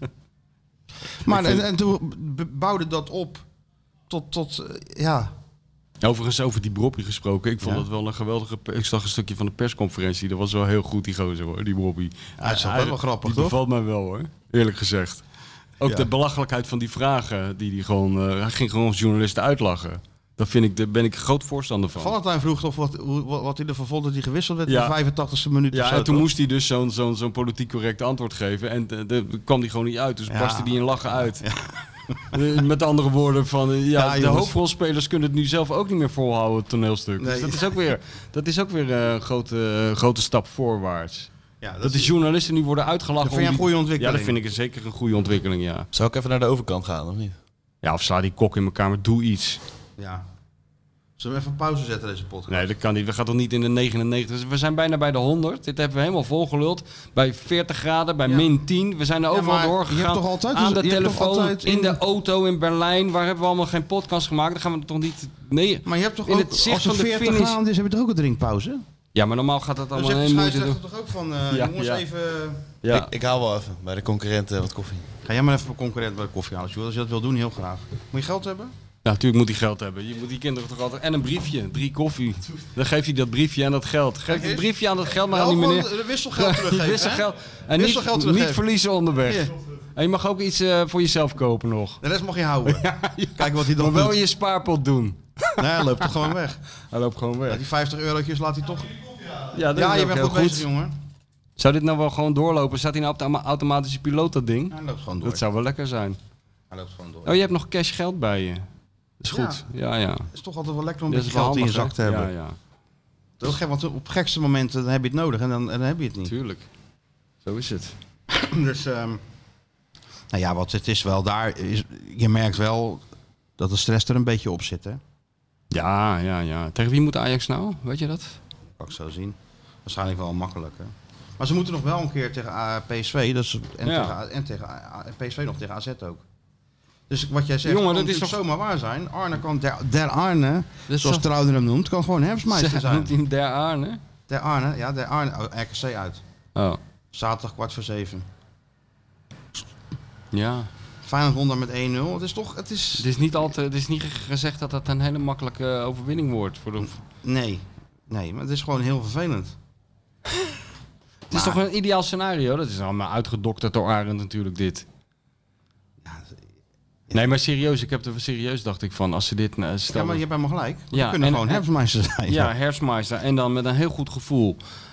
maar en, en toen b- bouwde dat op tot. tot eh, ja. Overigens, over die Brobby gesproken. Ik vond Ja. dat wel een geweldige... pe- Ik zag een stukje van de persconferentie. Dat was wel heel goed, die gozer, hoor. Die Brobby. Hij is ook wel grappig, Die toch? bevalt mij wel, hoor. Eerlijk gezegd. Ook de belachelijkheid van die vragen. Die die gewoon, eh, hij ging gewoon journalisten uitlachen. Daar vind ik, daar ben ik groot voorstander van. Valentijn vroeg toch wat, hoe- wat, wat hij ervan vond dat hij gewisseld werd Ja. in de 85e minuut. of Ja, zo, en toen toch? moest hij dus zo'n zo'n zo'n politiek correct antwoord geven. En de, de- kwam die gewoon niet uit. Dus Ja. barstte die in lachen uit. Eh, Met andere woorden, van, eh, Ja, ja, de jongens. hoofdrolspelers kunnen het nu zelf ook niet meer volhouden, het toneelstuk. Dus Nee. dat is ook weer, dat is ook weer eh, een grote, grote stap voorwaarts. Ja, dat, Dat de is. journalisten nu worden uitgelachen. Dat vind jij om een goede die- ontwikkeling? Ja, dat vind ik zeker een goede ontwikkeling, ja. Zou ik even naar de overkant gaan, of niet? Ja, of sla die kok in elkaar, maar doe iets. Ja. Zullen we even pauze zetten deze podcast? Nee, dat kan niet. We gaan toch niet in de 99. We zijn bijna bij de 100. Dit hebben we helemaal volgeluld. Bij 40 graden, bij Ja. min 10. We zijn er overal maar je doorgegaan. hebt toch altijd aan een- de je hebt toch telefoon, altijd in de een- auto, in Berlijn. Waar hebben we allemaal geen podcast gemaakt? Dan gaan we toch niet... Nee. Maar je hebt toch In ook, het zicht als er van de 40 finish- graden is, heb je toch ook een drinkpauze? Ja, maar normaal gaat dat Dan allemaal zegt de heel moeite doen. scheidsrechter toch ook van, eh, Ja, jongens ja. even... Ja. Ik, ik haal wel even bij de concurrenten wat koffie. Ga jij maar even concurrent bij de koffie halen, Sjoerd. Als je dat wil doen, heel graag. Moet je geld hebben? Nou, natuurlijk moet hij geld hebben. Je moet die kinderen toch altijd... En een briefje. Drie koffie. Dan geeft hij dat briefje en dat geld. Geef het briefje aan dat geld maar aan die meneer. de wisselgeld eh, teruggeven, Wisselgeld. En Wisselgeld niet, niet teruggeven. verliezen onderweg. Hier. En je mag ook iets eh, voor jezelf kopen nog. De rest mag je houden. Kijk wat hij Maar dan wel doet. in je spaarpot doen. Nee, hij loopt toch gewoon weg. Hij loopt gewoon Ja, weg. die 50 eurotjes laat hij toch... Ja, dat Ja, is je ook bent heel goed bezig, jongen. Zou dit nou wel gewoon doorlopen? Staat hij nou op de ama- automatische piloot, dat ding? Hij loopt gewoon door. Dat zou wel lekker zijn. Hij loopt gewoon door. Oh, je hebt nog cash geld bij je. Is goed. Ja, ja. Het is toch altijd wel lekker om een Dat is beetje wel geld in je handig, zak hè? te hebben. Ja, ja. Dat is gek, want op gekste momenten dan heb je het nodig en dan, en dan heb je het niet. Tuurlijk. Zo is het. Dus, ehm, nou ja, wat het is wel daar. Is, je merkt wel dat de stress er een beetje op zit, hè? Ja, ja, ja. Tegen wie moet Ajax nou? Weet je dat? Kan ik zo zien. Waarschijnlijk wel makkelijk, hè? Maar ze moeten nog wel een keer tegen eh, PSV. Dus, en, Ja. tegen, A- en tegen A- en PSV nog tegen AZ ook. Dus wat jij zegt, Jongen, kan dat is natuurlijk zomaar waar zijn. Arne kan, der, der Arne, Dus zoals dat- Trouwder hem noemt, kan gewoon Ze- herfstmeister zijn. Noemt hij hem daar aan, hè? Der Arne, ja, der Arne, oh, RKC uit. Oh, Zaterdag kwart voor zeven. ja. Feyenoord won daar met 1-0. Het is toch, het is... Het is niet, altijd, het is niet gezegd dat dat een hele makkelijke eh, overwinning wordt. Voor de, Nee, nee, maar het is gewoon heel vervelend. Het is toch een ideaal scenario? Dat is allemaal uitgedokterd door Arend natuurlijk, dit. Nee, maar serieus, ik heb er serieus dacht ik van, als ze dit... nou, stel Ja, maar je dat- hebt helemaal gelijk. We Ja, kunnen en- gewoon en- herfstmeisjes zijn. ja, herfstmeister. En dan met een heel goed gevoel